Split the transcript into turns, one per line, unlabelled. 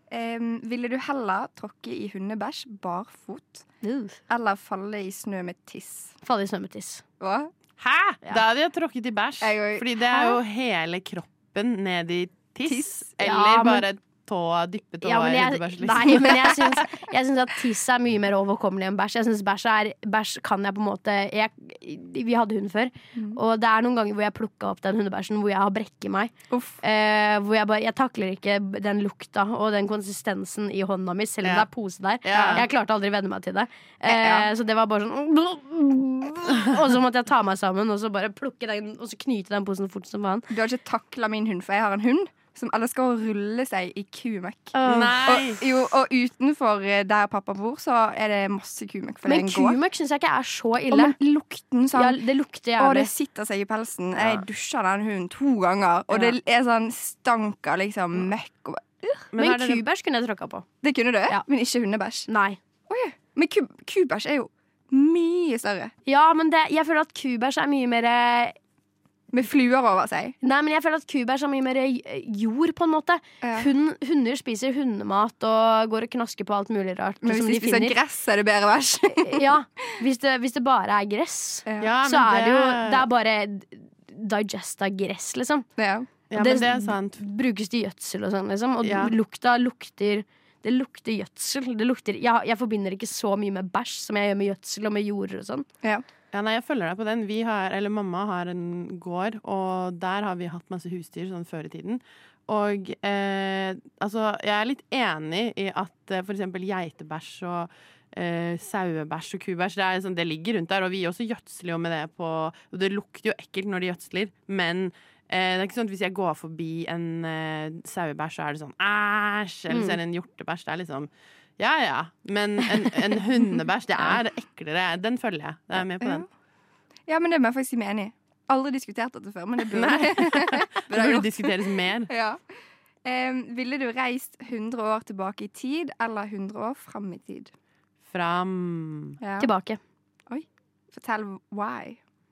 Em, ville du heller tråkke i hundebæsj barfot
Uh.
eller falle i snø med tiss?
Faller i snø med tiss.
Hva?
Hæ?!
Ja.
Da hadde jeg tråkket i bæsj.
Jeg går-
Fordi det er jo hele kroppen ned i tiss.
Tiss.
Eller
Ja, men-
bare tåa, dyppe tåa
Ja, men
i
jeg,
hundebæsj. Liksom.
nei, men jeg syns, jeg syns at tiss er mye mer overkommelig enn bæsj. Jeg syns bæsj, er, bæsj kan jeg på en måte jeg, Vi hadde hund før, og det er noen ganger hvor jeg plukka opp den hundebæsjen hvor jeg har brekket meg.
Uff.
Eh, hvor jeg bare Jeg takler ikke den lukta og den konsistensen i hånda mi, selv om
Ja.
det er pose der.
Ja.
Jeg klarte aldri å venne meg til det. Eh,
Ja.
Så det var bare sånn Og så måtte jeg ta meg sammen og så bare plukke den Og så knyte den posen fort som faen.
Du har ikke takla min hund, for jeg har en hund. som elsker å rulle seg i kumøkk.
Åh.
Og, jo, og utenfor eh, der pappa bor, så er det masse kumøkk. fordi
Men
den går.
kumøkk syns jeg ikke er så
Og
ille.
men lukten sånn
Ja, det lukter jævlig.
Og det sitter seg i pelsen. Jeg dusja den hunden to ganger, og det er sånn stank av liksom
Mm.
møkk. Og,
Men
Men
er dere-
kubæsj kunne jeg tråkka på.
det kunne du,
Ja.
men ikke hundebæsj.
Nei.
Men ku- kubæsj er jo mye større.
Ja, men det, jeg føler at kubæsj er mye mer eh,
Med fluer over seg.
Nei, men jeg føler at kubæsj er mye mer eh, jord, på en måte.
Ja.
Hun, hunder spiser hundemat og går og knasker på alt mulig rart.
Men
som
hvis de
de
spiser
finner.
gress, er det bedre bæsj.
ja, hvis det, hvis det bare er gress,
Ja,
så
men
er det jo Det er bare digesta gress, liksom.
Ja.
ja, men det er sant.
Brukes til gjødsel og sånn, liksom. Og
Ja.
lukta lukter det lukter gjødsel. Det lukter, jeg, jeg forbinder ikke så mye med bæsj som jeg gjør med gjødsel og med jorder og sånn.
Ja, nei, jeg følger deg på den. Vi har, eller mamma har en gård, og der har vi hatt masse husdyr sånn før i tiden. Og eh, altså, jeg er litt enig i at eh, for eksempel geitebæsj og eh, sauebæsj og kubæsj, det, er, sånn, det ligger rundt der. Og vi også gjødsler jo med det på Og det lukter jo ekkelt når de gjødsler, men eh, det er ikke sånn at hvis jeg går forbi en eh, sauebæsj, så er det sånn æsj, eller så er det en hjortebæsj. Det er liksom ja ja, men en, en hundebæsj, det er eklere. Den følger jeg. Jeg er med på den.
ja, men det må jeg faktisk si meg enig i. Aldri diskutert dette før, men det burde, burde
Det
jeg
burde
gjort.
diskuteres mer.
Ja. Em, ville du reist 100 år tilbake i tid eller 100 år fram i tid?
Fram
Ja.
Tilbake.
Fortell why.